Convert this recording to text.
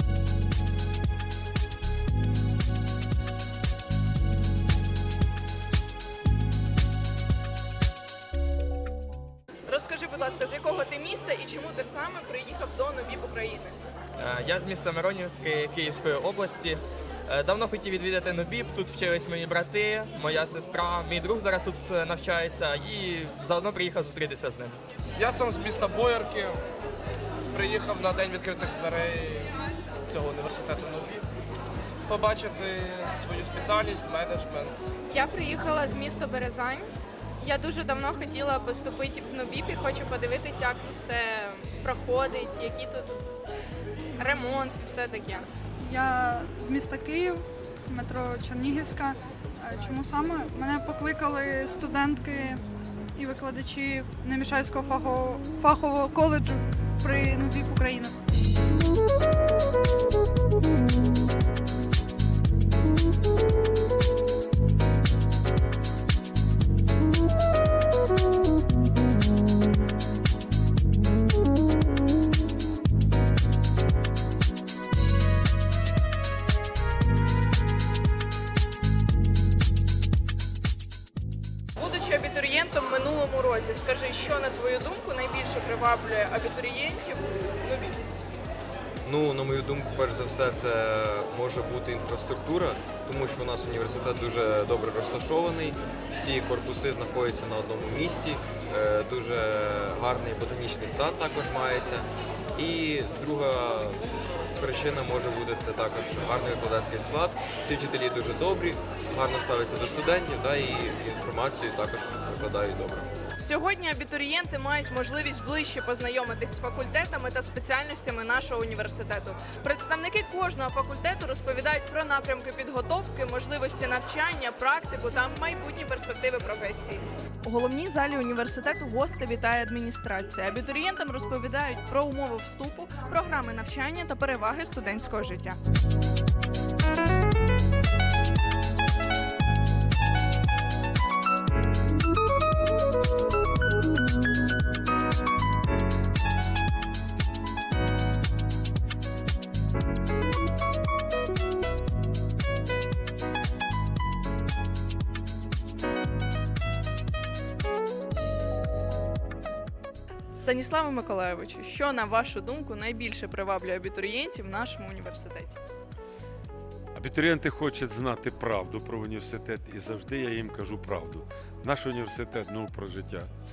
Ласка, з якого ти міста і чому ти саме приїхав до Нубіб України? Е, Я з міста Миронівки Київської області. Е, Давно хотів відвідати Нубіб. Тут вчились мої брати, моя сестра, мій друг зараз тут е, навчається і заодно приїхав зустрітися з ним. Я сам з міста Боярки. Приїхав на день відкритих дверей цього університету нові. Побачити свою спеціальність, менеджмент. Я приїхала з міста Березань. Я дуже давно хотіла поступити в Нобіб і хочу подивитися, як тут все проходить, який тут ремонт і все таке. Я з міста Київ, метро Чернігівська. Е, Чому саме? Мене покликали студентки і викладачі Немішайського фахового, фахового коледжу при НУБІП Україна. Будучи абітурієнтом минулому році, скажи, що на твою думку найбільше приваблює абітурієнтів Нубіб? Ну, на мою думку, перш за все, це може бути інфраструктура, тому що у нас університет дуже добре розташований, всі корпуси знаходяться на одному місці, е, дуже гарний ботанічний сад також мається. І друга причина може бути це також гарний викладацький склад. Всі вчителі дуже добрі, гарно ставляться до студентів, да, і інформацію також викладають добре. Сьогодні абітурієнти мають можливість ближче познайомитись з факультетами та спеціальностями нашого університету. Представники кожного факультету розповідають про напрямки підготовки, можливості навчання, практику та майбутні перспективи професії. У головній залі університету гости вітає адміністрація. Абітурієнтам розповідають про умови вступу, програми навчання та переваги студентського життя. Станіславе Миколайовичу, що на вашу думку найбільше приваблює абітурієнтів в нашому університеті? Абітурієнти хочуть знати правду про університет, і завжди я їм кажу правду. Наш університет ну про життя.